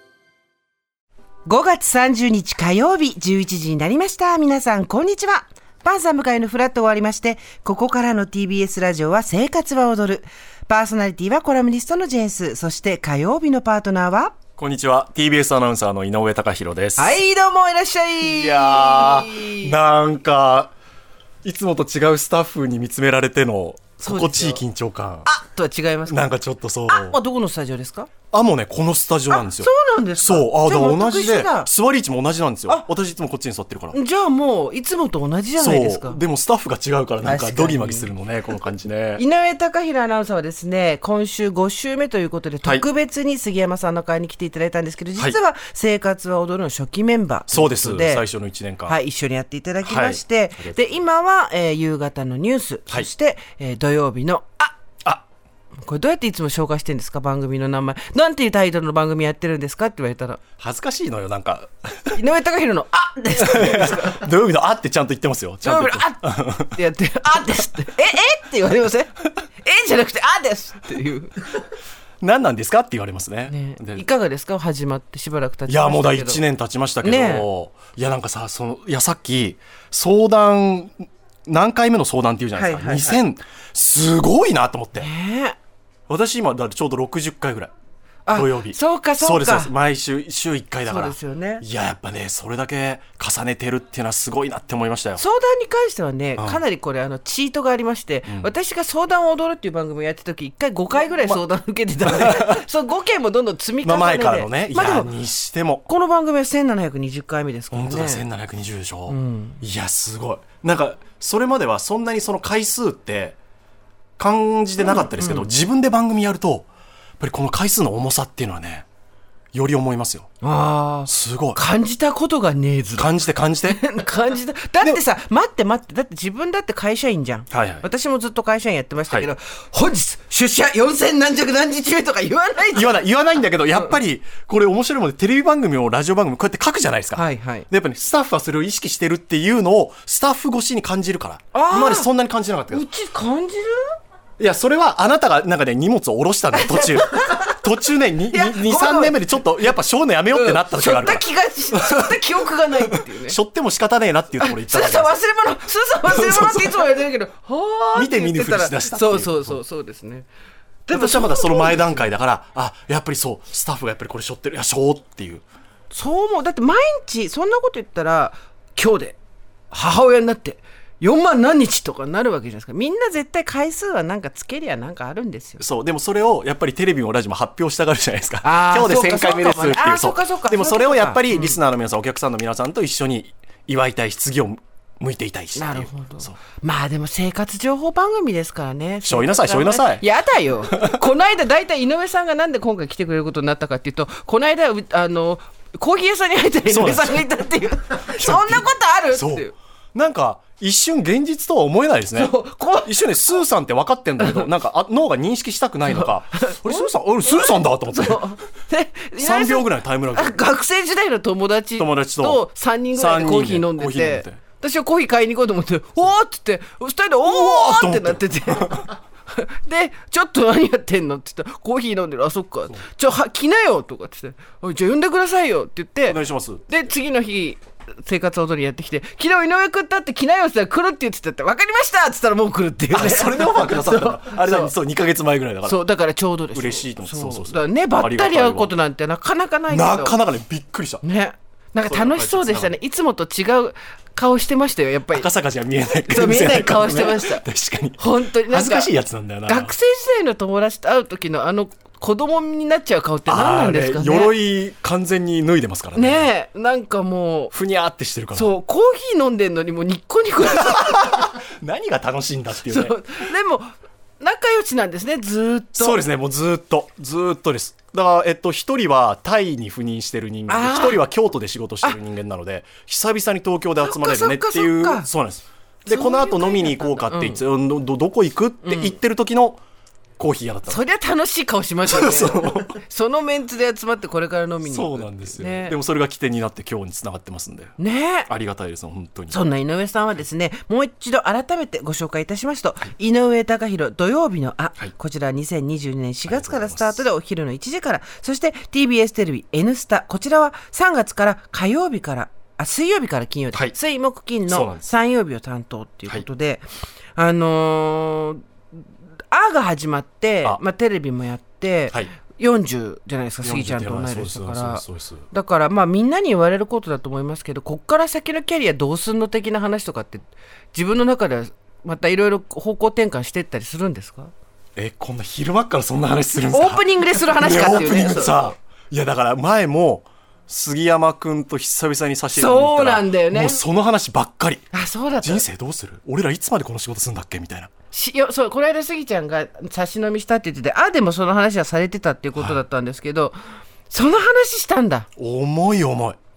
5月30日火曜日11時になりました。皆さん、こんにちは。パンサー向かいのフラット終わりまして、ここからの TBS ラジオは生活は踊る。パーソナリティはコラムニストのジェーンス。そして火曜日のパートナーはこんにちは TBS アナウンサーの井上貴博ですはい、どうもいらっしゃい。いやーなんかいつもと違うスタッフに見つめられてのそう心です地いよい緊張感あとは違いますかなんかちょっとそうあ、まあ、どこのスタジオですかあもうねこのスタジオなんですよそうなんですかそうあだかじらゃあ同全じく一緒でだ座り位置も同じなんですよあ私いつもこっちに座ってるからじゃあもう、いつもと同じじゃないですそかう。でもスタッフが違うからなん確かかにドギマギするのねこの感じね井上貴博アナウンサーはですね今週5週目ということではい特別に杉山さんの会に来ていただいたんですけど、はい実は「生活は踊る」の初期メンバーといそうこでとす最初の1年間はい、一緒にやっていただきまして、はいで今は、えー夕方のニュース、はいそして、えー土曜日の「ああこれどうやっていつも紹介してるんですか番組の名前なんていうタイトルの番組やってるんですかって言われたら恥ずかしいのよなんか 井上貴博の「あです土曜日のあってちゃんと言ってますよ ち土ゃ曜んと日言のってま「すあ ってやって「あです」って「ええっ?」て言われません「えじゃなくて「あです」っていう。何なんですかって言われますねねでいかがですか始まってしばらく経いちましたけやどもうだ1年経ちましたけど、ねいやなんかさそのいやさっき相談何回目の相談っていうじゃないですか、はいはい2000すごいなと思ってね私今だからちょうど60回ぐらいあ土曜日そうかそうかそうですそうです毎週週1回だからそうですよねいややっぱねそれだけ重ねてるっていうのはすごいなって思いましたよ相談に関してはね、んかなりこれあのチートがありまして、私が相談を踊るっていう番組をやってた時1回5回ぐらい相談を受けてたので、 その5件もどんどん積み重まあねて、前からのね、まあいやでもにしてもこの番組は1720回目ですからね本当だ、1720でしょ、いやすごいなんかそれまではそんなにその回数って感じてなかったですけど、自分で番組やるとやっぱりこの回数の重さっていうのはねより思いますよああすごい感じたことがねえず感じて感じて 感じただってさ待って待ってだって自分だって会社員じゃん、はいはい私もずっと会社員やってましたけど、は本日出社4000何十何日目とか言わないじゃん言わない言わないんだけどやっぱりこれ面白いもんでテレビ番組をラジオ番組こうやって書くじゃないですか、はいはいでやっぱねスタッフはそれを意識してるっていうのをスタッフ越しに感じるからあー今までそんなに感じなかったけどうち感じるいや、それはあなたがなんかね、荷物を下ろしたのよ、途 中。途中ね、2、やごめん2 3年目でちょっと、やっぱしょうのやめようってなった時しょがあっるかたら。気が し、しょった記憶がないっていうね。しょっても仕方ねえなっていうところ言ったすだずけさん忘でれす。物、すずさん忘れ物っていつも言われてるけ ど、はーって言ってたら見て見ぬふりしだしたっていうそうそうそう、そうですね。でも私はまだその前段階だから、あ、やっぱりそう、スタッフがやっぱりこれしょってる、いや、しょうっていう。そう思う。だって毎日、そんなこと言ったら、今日で、母親になって、4万何日とかなるわけじゃないですか。みんな絶対回数はなんかつけりゃなんかあるんですよ。そう、でもそれをやっぱりテレビもラジオも発表したがるじゃないですかあ。ー今日そうでか1000回目ですってそいうかあーう。そうかそうかでもそうそいうれことかをやっぱりリスナーの皆さん、お客さんの皆さんと一緒に祝いたいし、次を向いていたいしっていう。なるほどそう。まあでも生活情報番組ですからねしょいなさいしょいなさいやだよこの間大体井上さんがなんで今回来てくれることになったかっていうとこの間うあのコーヒー屋さんに入ったら井上さんがいたっていうそんなことあるってそいうう。なんか、一瞬現実とは思えないですね。そうこう一瞬ね、スーさんって分かってんだ けど、なんかあ脳が認識したくないのか、俺スーさん、俺スーさんだと思って。で井上さん3秒ぐらいのタイムラグ。あ学生時代の友達友達と3人ぐらいでコーヒー飲んで三人でてコーヒー飲んで私はコーヒー買いに行こうと思って「おーっ!」つって2人で「おおー!」ーってなってて で「ちょっと何やってんの?」って言ったら「コーヒー飲んでるあそっか」「じゃあ来なよ」とかって言っておい「じゃあ呼んでくださいよ」って言ってお願い します。いで次の日生活踊りやってきて「昨日井上君だって来なよ」って言ったら来るって言ってたって「分かりました」っつったらもう来るっていうねやそれでオファーくださった のあれだ、そう、2ヶ月前ぐらいだから。そうだからちょうどです嬉しいと思ってそうそうそうそうだからねばったり会うことなんてなかなかないけどなかなかね、びっくりした。ねなんか楽しそうでしたねいつもと違う顔してましたよやっぱり赤坂じゃ見えないそう見えない顔してました確かに。本当になんか恥ずかしいやつなんだよな。学生時代の友達と会う時のあの子供になっちゃう顔って何なんですかねあれ鎧完全に脱いでますからね。ねえなんかもうふにゃーってしてるから。そうコーヒー飲んでんのにもうニッコニコして何が楽しいんだっていうそねう。でも仲良しなんですねずーっとそうですね、もうずーっと、ずーっとです。だから、えっと、一人はタイに赴任してる人あー間で、一人は京都で仕事してる人間なので、久々に東京で集まれるねっていう、そっかそっかそっそうかなんです。そで、ういうこの後飲みに行こうかって言って、うんどどどこ行くって言ってる時の、コーヒー嫌だったのそりゃ楽しい顔しますよねそそうのメンツで集まってこれから飲みにそ行くうなんですよ、ねでもそれが起点になって今日につながってますんでねありがたいです本当にそんな井上さんはですね、もう一度改めてご紹介いたしますと、井上貴博土曜日のあ、はいこちらは2022年4月からあスタりがとうございますートでお昼の1時から、そして TBS テレビ N スタ、こちらは3月から火曜日から、あ、水曜日から金曜日、はい水木金そうなんのです3曜日を担当っていうことで、あのー、あが始まってあ、まあテレビもやって、はい40じゃないですか、杉ちゃんと同いそうで年すだそうかですら。そうですそうですだからまあみんなに言われることだと思いますけどこっから先のキャリアどうすんの的な話とかって自分の中ではまたいろいろ方向転換していったりするんですかえこんな昼間っからそんな話するんですオかープニングでする話かっていういねやオープニングさいやだから前も杉山君と久々に差し入れに行ったらそうなんだよねもうその話ばっかりあそうだった人生どうする俺らいつまでこの仕事するんだっけみたいなしよそうこの間スギちゃんが差し飲みしたって言っててあでもその話はされてたっていうことだったんですけど、その話したんだ重い重い